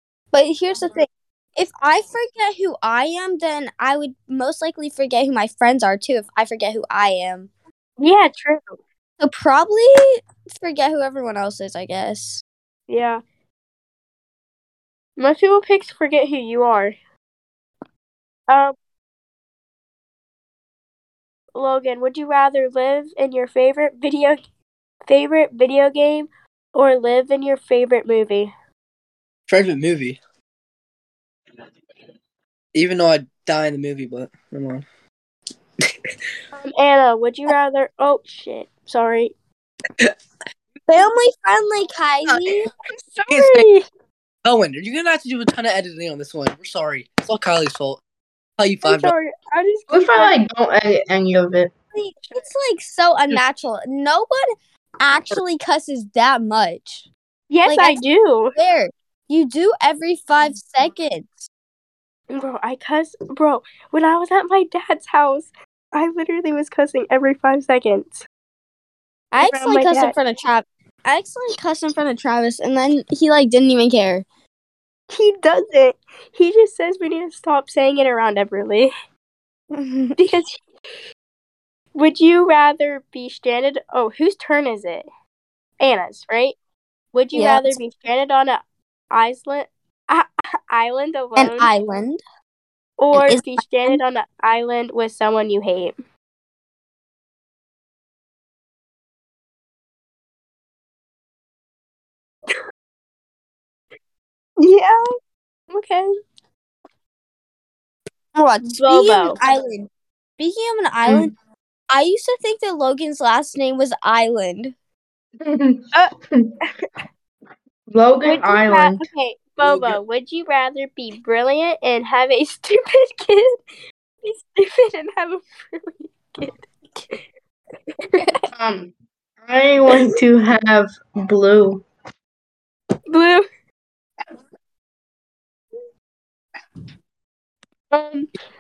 But here's the thing: if I forget who I am, then I would most likely forget who my friends are too. If I forget who I am, Yeah, true. so probably forget who everyone else is. I guess. Yeah. Most people pick forget who you are. Um, Logan, would you rather live in your favorite video favorite video game or live in your favorite movie? Favorite movie. Even though I die in the movie, but come on. Um, Anna, would you rather? Oh shit! Sorry. Family friendly, Kylie. I'm sorry. Owen, you're gonna have to do a ton of editing on this one. We're sorry. It's all Kylie's fault. Tell you I'm five sorry. I just. What if I like don't edit any of it? It's like so unnatural. No one actually cusses that much. Yes, like, I I- do. There, you do every five seconds. Bro, I cuss. Bro, when I was at my dad's house, I literally was cussing every five seconds. I Around accidentally my cussed in front of Travis. I accidentally cussed in front of Travis, and then he like didn't even care. He doesn't. He just says we need to stop saying it around Everly. Because would you rather be stranded? Oh, whose turn is it? Anna's, right? Would you Yeah. rather be stranded on an island, island An island. or be stranded on an island with someone you hate? Yeah. Okay. What? Speaking of Bobo. an island. Speaking of an island, I used to think that Logan's last name was Island. Logan Would you ra- Island. okay, Bobo, would you rather be brilliant and have a stupid kid? Be stupid and have a brilliant kid. Um, I want to have blue. Blue. Um.